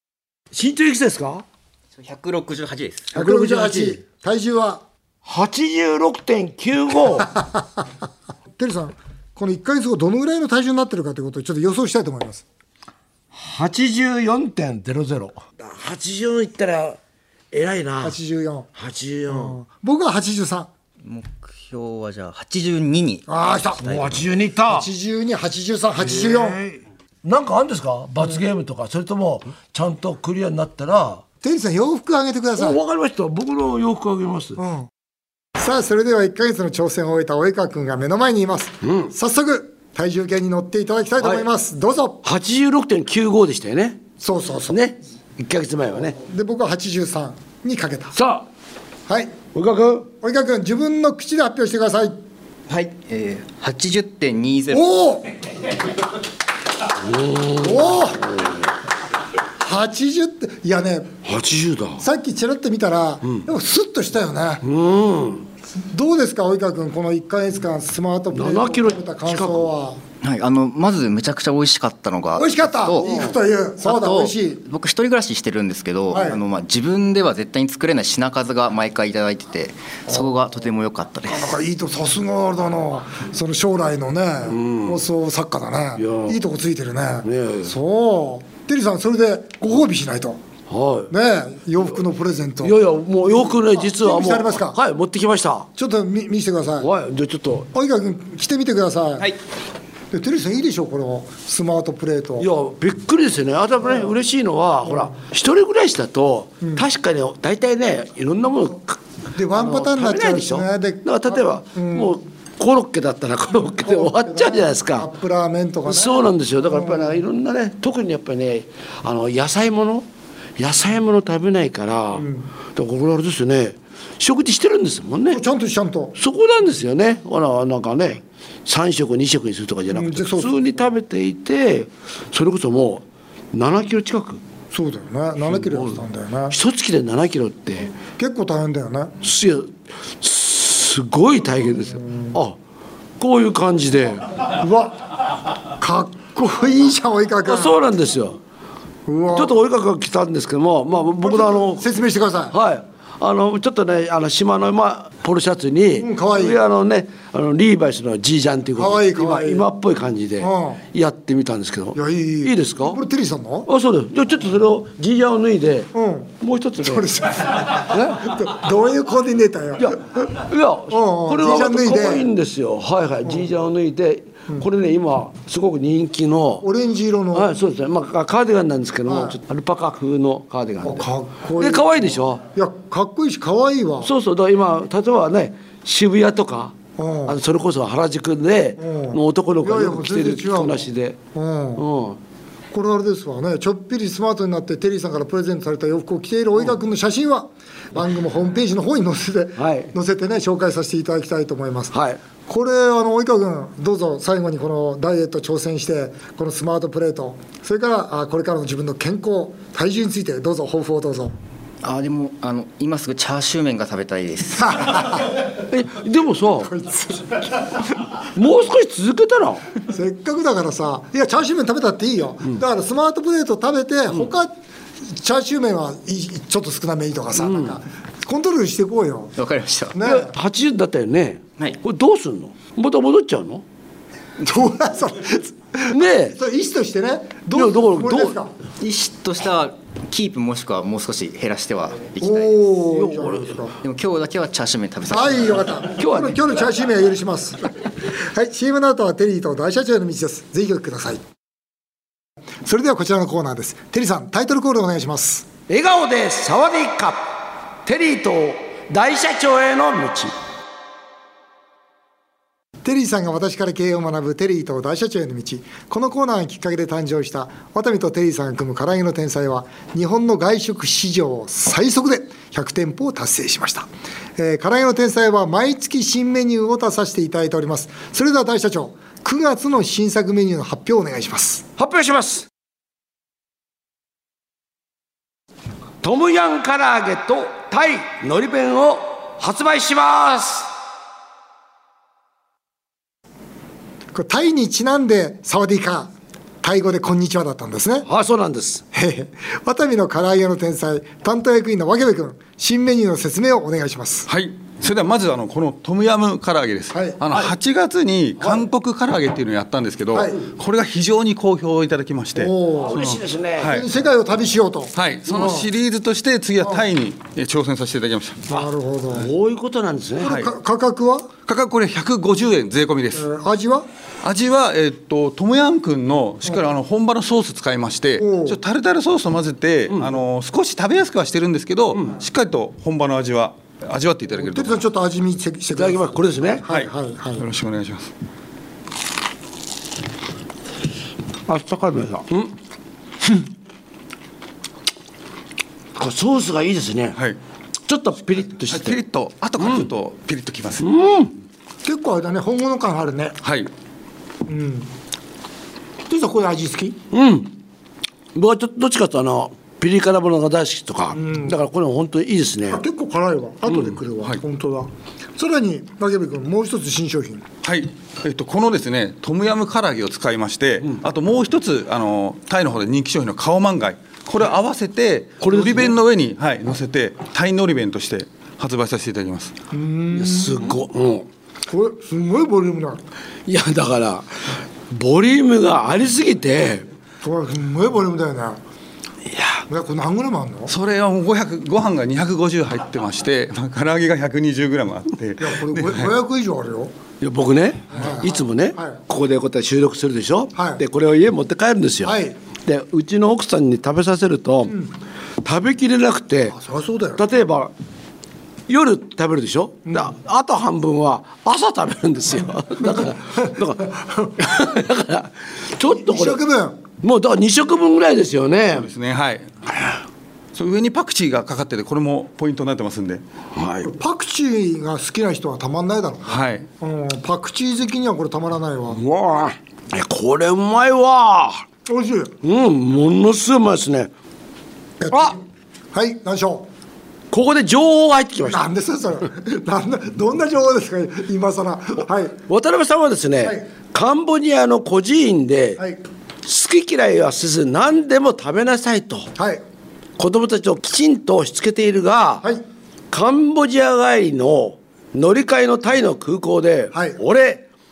身長いくつですか168です。 168体重は ?86.95。テリーさん、この1ヶ月後、どのぐらいの体重になってるかということをちょっと予想したいと思います。 84.00。84いったら、偉いな。 84。 84。僕は83。目標はじゃあ82に。ああ、来た。もう82いった。 82、83、84。なんかあるんですか罰ゲームとか、それとも、ちゃんとクリアになったら。テリーさん、洋服あげてくだあさい。わかりました。僕の洋服あげます。うんさあ、それでは1ヶ月の挑戦を終えた及川くんが目の前にいます。早速、体重計に乗っていただきたいと思います。どうぞ。 86.95でしたよね。そうそうそう。ね。1ヶ月前はね。で、僕は83にかけた。さあ、はい。小川君。及川くん、自分の口で発表してください。はい。えー、80.20。おお。おお。八十って、いやね、 80だ。さっきちらっと見たら、でもスッとしたよね。どうですか、及川君、この一ヶ月間、スマートプレートを7キロ食べた感想は。はい。あの、まずめちゃくちゃ美味しかったのが。美味しかった。といいこと言う。そうだ、あ美と味しい。僕一人暮らししてるんですけど、はいあのまあ自分では絶対に作れない品数が毎回いただいててそこがとても良かったでなんすかいいと、さすがあれだな。その将来のね、放送作家だやね。いいとこついてるねね。えそう。テリーさん、それでご褒美しないと。はねえ、洋服のプレゼントい。い。やいや、もう洋服ね、実準備はもう。されますかはい、持ってきました。ちょっと見見せてください。はい、じゃあちょっと。及川君来てみてください。はいでテリーさんいいでしょこのスマートプレート。いやびっくりですよねあとね嬉しいのは、ほら一人暮らしだと、確かに大体ねいろんなものかでワンパターンになっちゃうんです食べなね。いででしょだから例えば、もうコロッケだったらコロッケで終わっちゃうじゃないですカッかプラーメンとかね。そうなんですよだからやっぱり、ね、いろんなね特にやっぱりねあの野菜もの野菜もの食べないから、だからこれあれですよね食事してるんですもんねちゃんとちゃんと。そこなんですよねほらなんかね3食2食にするとかじゃなくうんじてゃそう普通に食べていてそれこそもう7キロ近くそうだよね。7キロやってたんだよね。一月で7キロって結構大変だよね。すやすごい大変ですよあこういう感じであうわかっこいいじゃん及川君。そうなんですようわちょっとお絵かきが来たんですけどもまあ僕のあの説明してください。はいあのちょっとねあの島の、まあ、ポロシャツに、うんかわいい上あのねあのリーバイスのジージャンっていうことかわいいかわいい今今っぽい感じでうんやってみたんですけど、いやいいいいですかこれテリーさんの？あそうですじゃあちょっとそれをジージャンを脱いで、うもう一つねこれさど どういうコーディネーターよ。いや、いや、これはまたジージャン脱いで可愛いんですよ。はいはい、ジージャンを脱いで、これね、今すごく人気の。オレンジ色の。はい、そうですね、まあ、カーディガンなんですけども、はいちょっとアルパカ風のカーディガンで。あかっこいいで、可愛いでしょいやかっこいいし可愛いわ。そうそう、だから今、例えばね、渋谷とか。うんあのそれこそ原宿で、うんの男の子がいやよいやく着てる全然違着うわこなしで。うん。うん。これあれですわねちょっぴりスマートになってテリーさんからプレゼントされた洋服を着ている及川君の写真は番組ホームページの方に載せて、はい載せてね紹介させていただきたいと思います、はいこれあの及川君どうぞ最後にこのダイエット挑戦してこのスマートプレートそれからあこれからの自分の健康体重についてどうぞ抱負をど うぞあーでもあの今すぐチャーシュー麺が食べたいです え、でもさ。もう少し続けたら。せっかくだからさいやチャーシュー麺食べたっていいよ、だからスマートプレート食べて他、チャーシュー麺はいちょっと少なめにとかさ、なんかコントロールしていこうよわかりましたねで80だったよね、はいこれどうすんのまた戻っちゃうのどうだそれねえそれ医師としてねどういやだかこられですか意思としてはキープもしくはもう少し減らしてはいきたいですおおいいじゃないですかでも今日だけはチャーシュー麺食べさせてはいよかった今日はね今日のチャーシュー麺は許しますはい CM の後はテリーと大社長への道ですぜひお聞きくださいそれではこちらのコーナーですテリーさんタイトルコールお願いします笑顔でサワディーカップテリーと大社長への道テリーさんが私から経営を学ぶテリーと大社長への道このコーナーがきっかけで誕生したワタミとテリーさんが組む唐揚げの天才は日本の外食史上最速で100店舗を達成しました、えー、唐揚げの天才は毎月新メニューを出させていただいておりますそれでは大社長9月の新作メニューの発表をお願いします発表しますトムヤン唐揚げとタイのり弁を発売しますこれタイにちなんでサワディーカータイ語でこんにちはだったんですねあそうなんですへへワタミの唐揚げの天才担当役員の渡部君新メニューの説明をお願いしますはい。それではまずあのこのトムヤム唐揚げです。はいあの8月に韓国唐揚げっていうのをやったんですけど、はいこれが非常に好評をいただきまして、おー嬉しいですね、はい世界を旅しようと、はい。そのシリーズとして次はタイにえ挑戦させていただきました。なるほど、こういうことなんですね、はいか価格は、価格これ150円税込みでえす。ー味は味はえっとトムヤムくんのしっかりあの本場のソース使いまして、ちおょうっとタルタルソースと混ぜて、あの少し食べやすくはしてるんですけど、しっかりと本場の味は味わっていただけるとテリ思ーいさまんす。ちょっと味見してくださいいただきますこれですねはいはいはいよろしくお願いします。あったかい麺だうんこれソースがいいですね、はい。ちょっとピリッとしてピリッと後からちょっとピリッときます。結構あれだね本物感あるねはい。テリーさんこれ味好き僕はちょっとどっちかというとあのピリ辛ものが大好きとか、だからこれも本当にいいですねあ結構辛いわ後で来るわ、はい本当ださらに竹部君もう一つ新商品はい、えっと、このですねトムヤム唐揚げを使いまして、あともう一つあのタイの方で人気商品のカオマンガイこれを合わせてこれですねのり弁の上に、はい、乗せてタイのり弁として発売させていただきますいやすごい、うん、これすごいボリュームだいやだからボリュームがありすぎてこれすごいボリュームだよねいやこれ何グラムあんのそれはもう500ご飯が250入ってまして、まあ、唐揚げが 120g あっていやこれ500以上あるよいや僕ね、い、つもね、はいここでこうやって収録するでしょ、はいでこれを家に持って帰るんですよ、はいでうちの奥さんに食べさせると、食べきれなくてあそりゃそうだよ例えば夜食べるでしょ、であと半分は朝食べる んですよだからだからだからちょっと一これ食分もうだから2食分ぐらいですよねですねはいそう上にパクチーがかかっててこれもポイントになってますんではいパクチーが好きな人はたまんないだろ、はいううん、パクチー好きにはこれたまらないわうわあえこれうまいわ美味しいうんものすごいうまいですねあはい何でしょここで情報が入ってきまうしたなんですよそれなんだどんな情報ですか今更はい渡辺さんはですね、はいカンボジアの孤児院で、はい好き嫌いはせず何でも食べなさいとはい子供たちをきちんと押し付けているが、はいカンボジア帰りの乗り換えのタイの空港で、はい俺